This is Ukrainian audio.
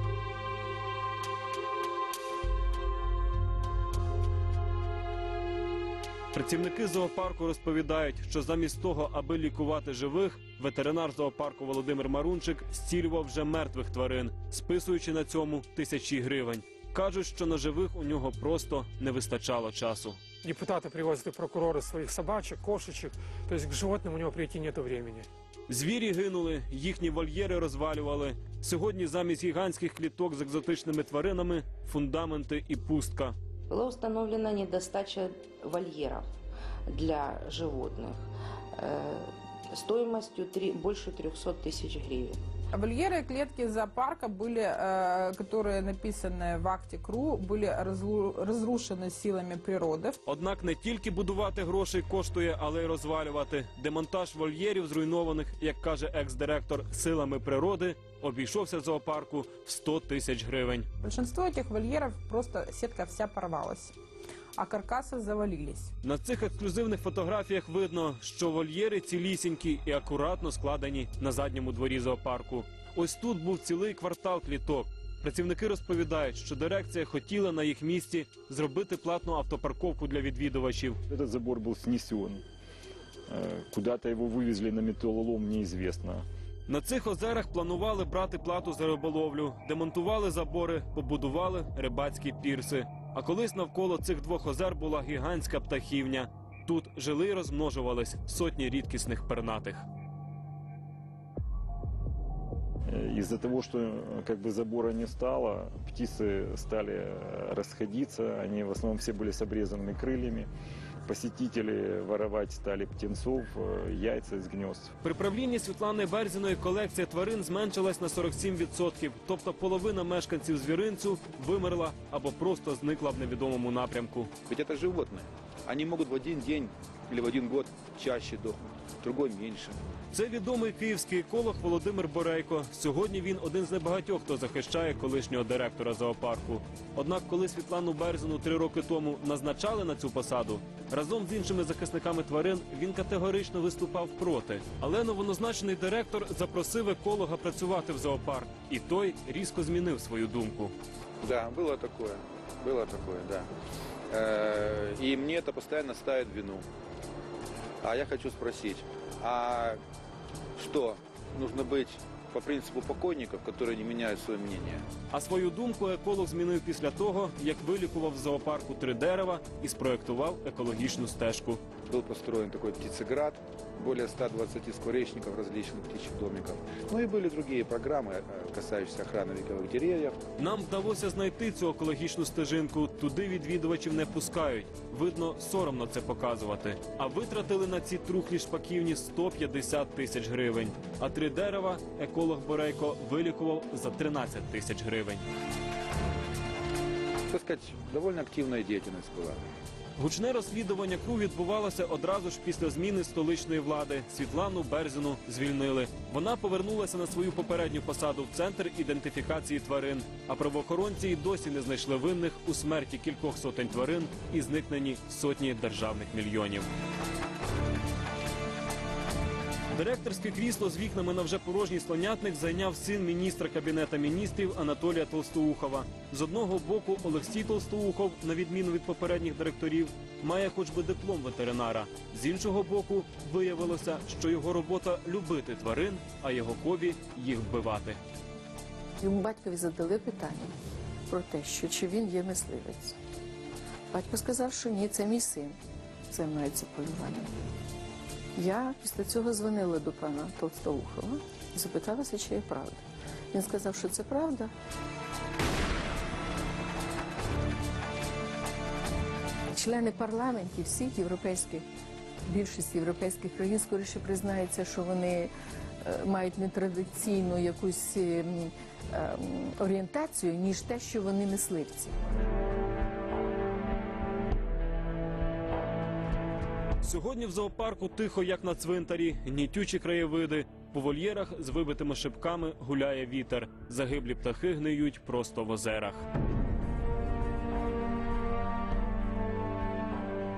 Працівники зоопарку розповідають, що замість того, аби лікувати живих, ветеринар зоопарку Володимир Марунчик зцілював вже мертвих тварин, списуючи на цьому тисячі гривень. Кажуть, що на живих у нього просто не вистачало часу. Депутати привозили прокурори своїх собачок, кошечок, тобто к животним у нього прийти немає времени. Звірі гинули, їхні вольєри розвалювали. Сьогодні замість гігантських кліток з екзотичними тваринами фундаменти і пустка была установлена недостача вольеров для животных э, стоимостью 3, больше 300 тысяч гривен. Вольеры и клетки зоопарка, были, э, которые написані в акті КРУ, були розрушені силами природи. Однак не тільки будувати грошей коштує, але й розвалювати. Демонтаж вольєрів, зруйнованих, як каже екс-директор, силами природи, обійшовся зоопарку в 100 тисяч гривень. Большинство цих вольєрів просто сітка вся порвалася, А каркаси завалились. на цих ексклюзивних фотографіях. Видно, що вольєри цілісінькі і акуратно складені на задньому дворі зоопарку. Ось тут був цілий квартал кліток. Працівники розповідають, що дирекція хотіла на їх місці зробити платну автопарковку для відвідувачів. Цей забор був снесений. Э, Куди-то його вивезли на металолом, неізвісно. На цих озерах планували брати плату за риболовлю, демонтували забори, побудували рибацькі пірси. А колись навколо цих двох озер була гігантська птахівня. Тут жили і розмножувались сотні рідкісних пернатих. Е, Из-за того, что как е, бы забора не стало, птицы стали е, расходиться. Они в основном все были с обрезанными крыльями посетители воровать стали птенцов, э, яйця з гнізд. При правлінні Світлани Берзіної колекція тварин зменшилась на 47%. Тобто половина мешканців звіринцю вимерла або просто зникла в невідомому напрямку. Ведь це животне. Вони можуть в один день або в один год чаще дохнути другой меньше. Це відомий київський еколог Володимир Борейко. Сьогодні він один з небагатьох, хто захищає колишнього директора зоопарку. Однак, коли Світлану Берзину три роки тому назначали на цю посаду, разом з іншими захисниками тварин він категорично виступав проти. Але новоназначений директор запросив еколога працювати в зоопарк, і той різко змінив свою думку. Да, було таке, було таке, да. Е, і мені це постійно ставить вину. А я хочу спросить, а что, нужно быть по принципу покойников, которые не меняют свое мнение? А свою думку еколог змінив після того, як вилікував в зоопарку три дерева і спроектував екологічну стежку был построен такой птицеград, более 120 скворечников различных птичьих домиков. Ну и были другие программы, э, касающиеся охраны вековых деревьев. Нам вдалося знайти цю екологічну стежинку. Туди відвідувачів не пускають. Видно, соромно це показувати. А витратили на ці трухлі шпаківні 150 тисяч гривень. А три дерева еколог Борейко вилікував за 13 тисяч гривень. Так сказать, довольно активная деятельность была. Гучне розслідування КРУ відбувалося одразу ж після зміни столичної влади. Світлану Берзіну звільнили. Вона повернулася на свою попередню посаду в центр ідентифікації тварин. А правоохоронці й досі не знайшли винних у смерті кількох сотень тварин і зникненні сотні державних мільйонів. Директорське крісло з вікнами на вже порожній слонятник зайняв син міністра кабінета міністрів Анатолія Толстоухова. З одного боку, Олексій Толстоухов, на відміну від попередніх директорів, має хоч би диплом ветеринара. З іншого боку, виявилося, що його робота любити тварин, а його хобі їх вбивати. Йому батькові задали питання про те, що чи він є мисливець. Батько сказав, що ні, це мій син займається полюванням. Я після цього дзвонила до пана Толстоухова і запиталася, чи є правда. Він сказав, що це правда. Члени парламентів всіх європейських, більшість європейських країн скоріше признаються, що вони е, мають нетрадиційну якусь ем, ем, орієнтацію, ніж те, що вони мисливці. Сьогодні в зоопарку тихо, як на цвинтарі, нітючі краєвиди. По вольєрах з вибитими шипками гуляє вітер. Загиблі птахи гниють просто в озерах.